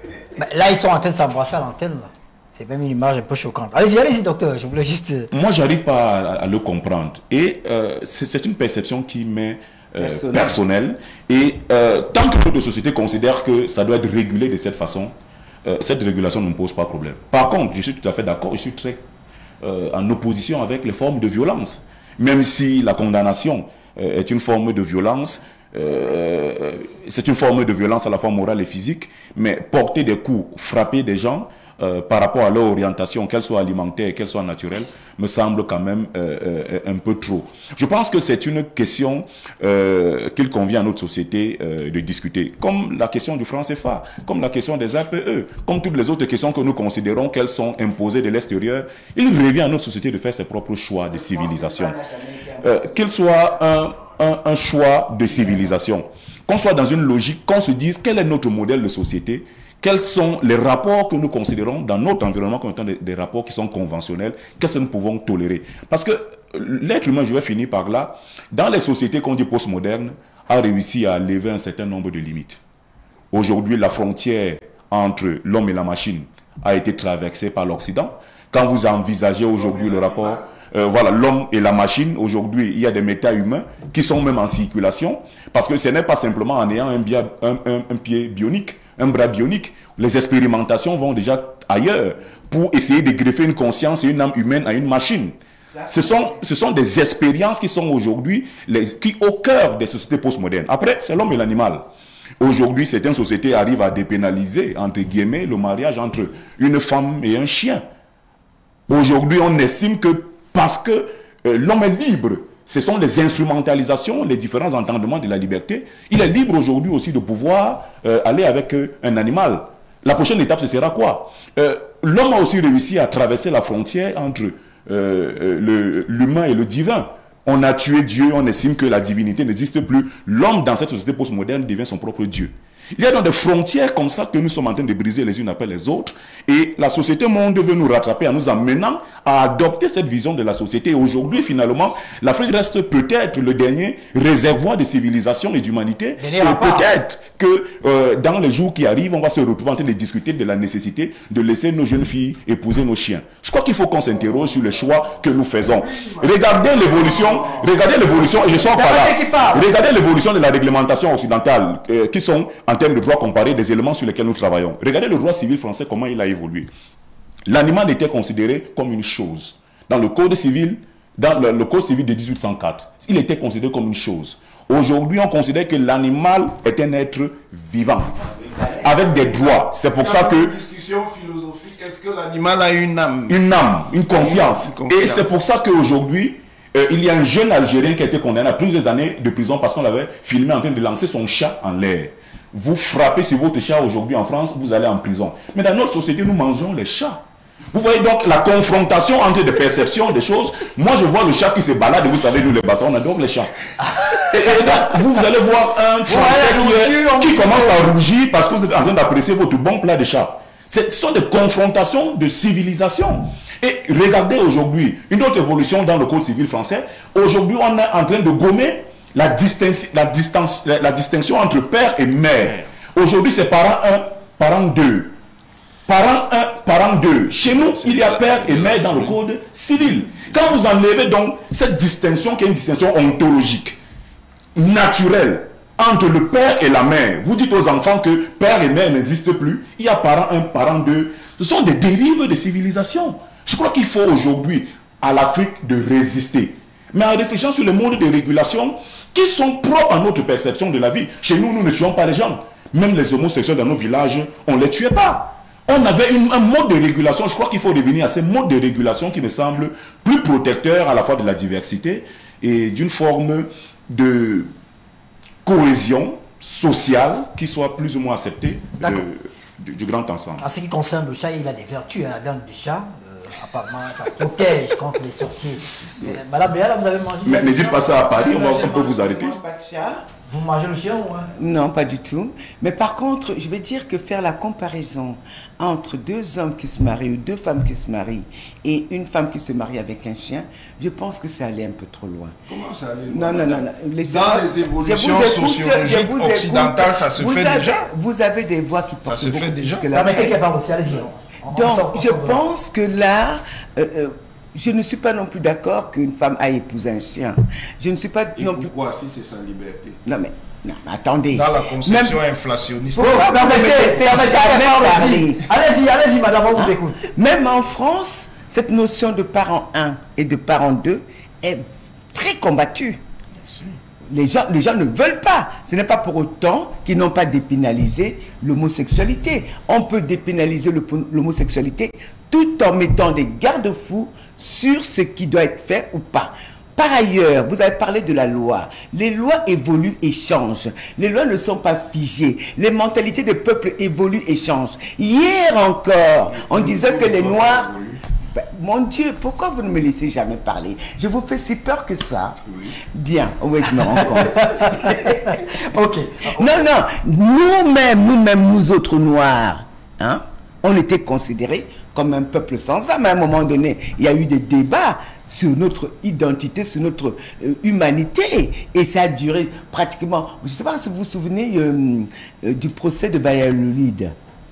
Là, ils sont en train de s'embrasser à l'antenne. C'est même une image un peu choquante. Allez-y, allez-y, docteur. Je voulais juste. Euh, Moi, j'arrive pas à, le comprendre. Et euh, c'est une perception qui m'est euh, personnelle. Et tant que notre société considère que ça doit être régulé de cette façon, cette régulation ne me pose pas problème. Par contre, je suis tout à fait d'accord. Je suis très en opposition avec les formes de violence. Même si la condamnation est une forme de violence, c'est une forme de violence à la fois morale et physique, mais porter des coups, frapper des gens, euh, par rapport à leur orientation, qu'elle soit alimentaire, qu'elle soit naturelle, me semble quand même euh, euh, un peu trop. Je pense que c'est une question qu'il convient à notre société de discuter, comme la question du franc CFA, comme la question des APE, comme toutes les autres questions que nous considérons qu'elles sont imposées de l'extérieur. Il revient à notre société de faire ses propres choix de civilisation. Qu'il soit un, un, choix de civilisation, qu'on soit dans une logique, qu'on se dise quel est notre modèle de société, quels sont les rapports que nous considérons dans notre environnement comme étant des, rapports qui sont conventionnels, qu'est-ce que nous pouvons tolérer Parce que l'être humain, je vais finir par là, dans les sociétés qu'on dit postmodernes, a réussi à lever un certain nombre de limites. Aujourd'hui, la frontière entre l'homme et la machine a été traversée par l'Occident. Quand vous envisagez aujourd'hui le rapport, euh, voilà, l'homme et la machine, aujourd'hui, il y a des méta humains qui sont même en circulation, parce que ce n'est pas simplement en ayant un, un pied bionique, un bras bionique. Les expérimentations vont déjà ailleurs pour essayer de greffer une conscience et une âme humaine à une machine. Ce sont, ce sont des expériences qui sont aujourd'hui qui au cœur des sociétés postmodernes. Après, c'est l'homme et l'animal. Aujourd'hui, certaines sociétés arrivent à dépénaliser, entre guillemets, le mariage entre une femme et un chien. Aujourd'hui, on estime que parce que euh, l'homme est libre, ce sont les instrumentalisations, les différents entendements de la liberté. Il est libre aujourd'hui aussi de pouvoir euh, aller avec euh, un animal. La prochaine étape, ce sera quoi? L'homme a aussi réussi à traverser la frontière entre l'humain et le divin. On a tué Dieu, on estime que la divinité n'existe plus. L'homme, dans cette société postmoderne, devient son propre Dieu. Il y a dans des frontières comme ça que nous sommes en train de briser les unes après les autres. Et la société monde veut nous rattraper en nous amenant à adopter cette vision de la société. Aujourd'hui, finalement, l'Afrique reste peut-être le dernier réservoir de civilisation et d'humanité. Et peut-être que euh, dans les jours qui arrivent, on va se retrouver en train de discuter de la nécessité de laisser nos jeunes filles épouser nos chiens. Je crois qu'il faut qu'on s'interroge sur les choix que nous faisons. Regardez l'évolution, regardez l'évolution, et je sors par là. Regardez l'évolution de la réglementation occidentale, euh, qui sont en termes de droit comparé des éléments sur lesquels nous travaillons. Regardez le droit civil français, comment il a évolué. L'animal était considéré comme une chose. Dans le code civil, dans le, code civil de 1804, il était considéré comme une chose. Aujourd'hui, on considère que l'animal est un être vivant, avec des droits. C'est pour ça que... discussion philosophique, est-ce que l'animal a une âme? Une âme, une conscience. Et c'est pour ça qu'aujourd'hui, euh, il y a un jeune Algérien qui a été condamné à plusieurs années de prison parce qu'on l'avait filmé en train de lancer son chat en l'air. Vous frappez sur votre chat aujourd'hui en France, vous allez en prison. Mais dans notre société, nous mangeons les chats. Vous voyez donc la confrontation entre des perceptions, des choses. Moi, je vois le chat qui se balade, vous savez, nous les bassins, on adore les chats. Et, donc, vous, allez voir un Français qui, commence à rougir parce que vous êtes en train d'apprécier votre bon plat de chat. Ce sont des confrontations de civilisation. Et regardez aujourd'hui une autre évolution dans le Code civil français. Aujourd'hui, on est en train de gommer la, la, distance, la, distinction entre père et mère. Aujourd'hui, c'est parent 1, parent 2. Parent 1, parent 2. Chez nous, il y a père et mère dans le code civil. Quand vous enlevez donc cette distinction qui est une distinction ontologique, naturelle, entre le père et la mère, vous dites aux enfants que père et mère n'existent plus, il y a parent 1, parent 2. Ce sont des dérives de civilisation. Je crois qu'il faut aujourd'hui à l'Afrique de résister. Mais en réfléchissant sur le monde de régulation qui sont propres à notre perception de la vie. Chez nous, nous ne tuons pas les gens. Même les homosexuels dans nos villages, on ne les tuait pas. On avait un mode de régulation, je crois qu'il faut revenir à ce mode de régulation qui me semble plus protecteur à la fois de la diversité et d'une forme de cohésion sociale qui soit plus ou moins acceptée du, grand ensemble. En ce qui concerne le chat, il a des vertus, hein, la viande du chat apparemment, ça protège contre les sorciers. Madame Béala, vous avez mangé Mais ne dites pas ça à Paris, on, va, on peut vous arrêter. Vous mangez le chien ou Non, pas du tout. Mais par contre, je vais dire que faire la comparaison entre deux hommes qui se marient ou deux femmes qui se marient et une femme qui se marie avec un chien, je pense que ça allait un peu trop loin. Comment ça allait loin? Non, non, non. Les Dans les évolutions sociologiques occidentales, ça se fait déjà? Vous avez des voix qui portent Ça se fait déjà? Permettez qu'elle parle aussi, allez-y. Donc, je pense que là, euh, euh, je ne suis pas non plus d'accord qu'une femme aille épouser un chien. Je ne suis pas Et non pourquoi, si c'est sa liberté? Non, mais non, mais attendez. Dans la conception inflationniste. Allez-y, allez-y, madame, on vous écoute. Même en France, cette notion de parent 1 et de parent 2 est très combattue les gens, ne veulent pas. Ce n'est pas pour autant qu'ils n'ont pas dépénalisé l'homosexualité. On peut dépénaliser l'homosexualité tout en mettant des garde-fous sur ce qui doit être fait ou pas. Par ailleurs, vous avez parlé de la loi. Les lois évoluent et changent. Les lois ne sont pas figées. Les mentalités des peuples évoluent et changent. Hier encore, on disait que les Noirs ben, mon Dieu, pourquoi vous ne me laissez jamais parler? Je vous fais si peur que ça. Bien, oui, je me rends compte. ok. Non, non, nous-mêmes, nous-mêmes, nous autres Noirs, hein, on était considérés comme un peuple sans âme. À un moment donné, il y a eu des débats sur notre identité, sur notre euh, humanité. Et ça a duré pratiquement... Je ne sais pas si vous vous souvenez euh, euh, du procès de Valladolid